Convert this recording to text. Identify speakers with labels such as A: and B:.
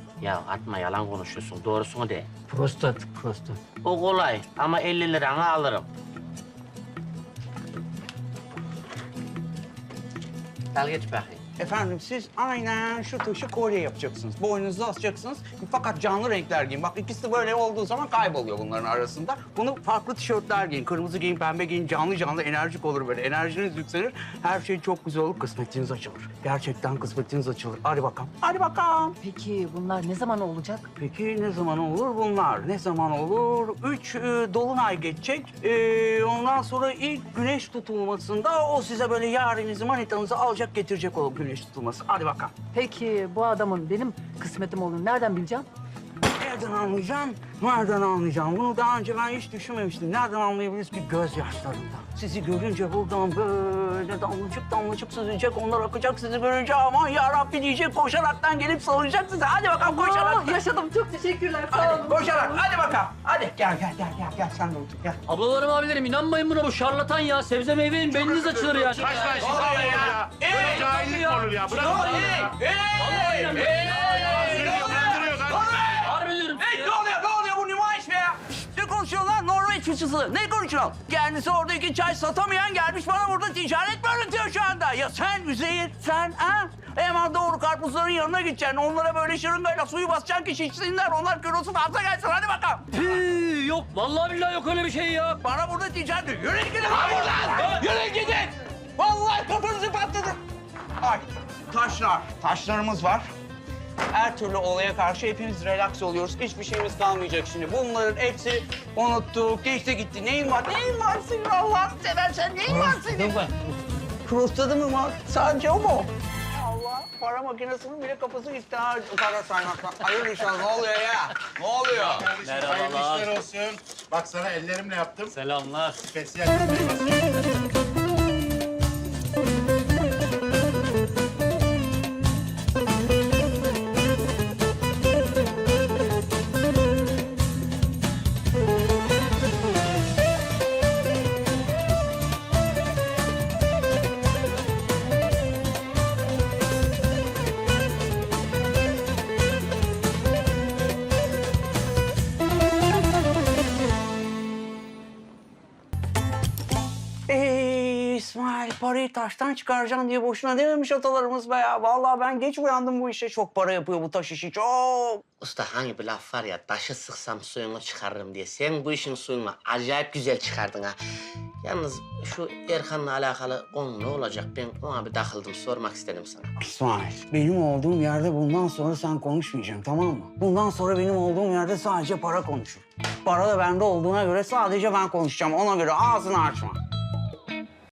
A: Ya atma yalan konuşuyorsun doğrusunu de.
B: Prostat, prostat.
A: O kolay ama 50 liranı alırım. Al geç bakayım.
C: Efendim siz aynen şu taşı kolye yapacaksınız. Boynunuzda asacaksınız. Fakat canlı renkler giyin. Bak ikisi böyle olduğu zaman kayboluyor bunların arasında. Bunu farklı tişörtler giyin. Kırmızı giyin, pembe giyin. Canlı canlı enerjik olur böyle. Enerjiniz yükselir. Her şey çok güzel olur. Kısmetiniz açılır. Gerçekten kısmetiniz açılır. Hadi bakalım. Hadi bakalım.
D: Peki bunlar ne zaman olacak?
C: Peki ne zaman olur bunlar? Ne zaman olur? Üç e, dolunay geçecek. E, ondan sonra ilk güneş tutulmasında o size böyle yarinizi, manitanızı alacak getirecek o güneş tutulması. Hadi bakalım.
D: Peki bu adamın benim kısmetim olduğunu nereden bileceğim?
C: Nereden anlayacağım? Nereden anlayacağım? Bunu daha önce ben hiç düşünmemiştim. Nereden anlayabiliriz ki gözyaşlarından? Sizi görünce buradan böyle damlacık damlacık süzecek. Onlar akacak sizi görünce aman ya Rabbi diyecek. Koşaraktan gelip sarılacak size. Hadi bakalım koşarak.
D: Ah, yaşadım çok teşekkürler sağ
C: Hadi
D: olun.
C: koşarak. Hadi bakalım. Hadi gel gel gel gel. Gel sen de otur gel.
E: Ablalarım abilerim inanmayın buna bu şarlatan ya. Sebze meyvenin beyniniz açılır ya.
F: Kaç tane şişe alın ya. Böyle cahillik mi olur ya? Bırakın bunu ya. Kandırıyor, kandırıyor, kandırıyor.
E: Harbi diyorum size
C: Hey,
E: ya.
C: ne oluyor? Ne oluyor? Bu nümayiş be ya? Ne konuşuyorlar? Norveç fıçısı. Ne konuşuyorsun? Kendisi orada iki çay satamayan gelmiş bana burada ticaret mi öğretiyor şu anda? Ya sen Üzeyir, sen ha? Hemen doğru karpuzların yanına gideceksin. Onlara böyle şırıngayla suyu basacaksın ki şişsinler. Onlar kilosu fazla gelsin. Hadi bakalım.
E: Püh, yok vallahi billahi yok öyle bir şey ya.
C: Bana burada ticaret... Yürü gidin lan buradan! Yürü gidin! Ay, taşlar. Taşlarımız var. Her türlü olaya karşı hepimiz relax oluyoruz. Hiçbir şeyimiz kalmayacak şimdi. Bunların hepsi unuttuk, geçti gitti. Neyin var? Neyin var senin Allah'ını seversen? Neyin var senin? Prostatı mı var? Sadece o mu? Allah, para makinesinin bile kafası gitti ha para saymaktan. Hayır inşallah, ne oluyor ya? Ne oluyor?
F: Hayırlı işler olsun. Bak sana ellerimle yaptım.
E: Selamlar.
F: Spesiyel
C: İsmail parayı taştan çıkaracaksın diye boşuna dememiş atalarımız be ya. Vallahi ben geç uyandım bu işe. Çok para yapıyor bu taş işi çok.
A: Usta hani bir laf var ya taşı sıksam suyunu çıkarırım diye. Sen bu işin suyunu acayip güzel çıkardın ha. Yalnız şu Erkan'la alakalı konu ne olacak? Ben ona bir takıldım sormak istedim sana.
C: İsmail benim olduğum yerde bundan sonra sen konuşmayacaksın tamam mı? Bundan sonra benim olduğum yerde sadece para konuşur. Para da bende olduğuna göre sadece ben konuşacağım. Ona göre ağzını açma.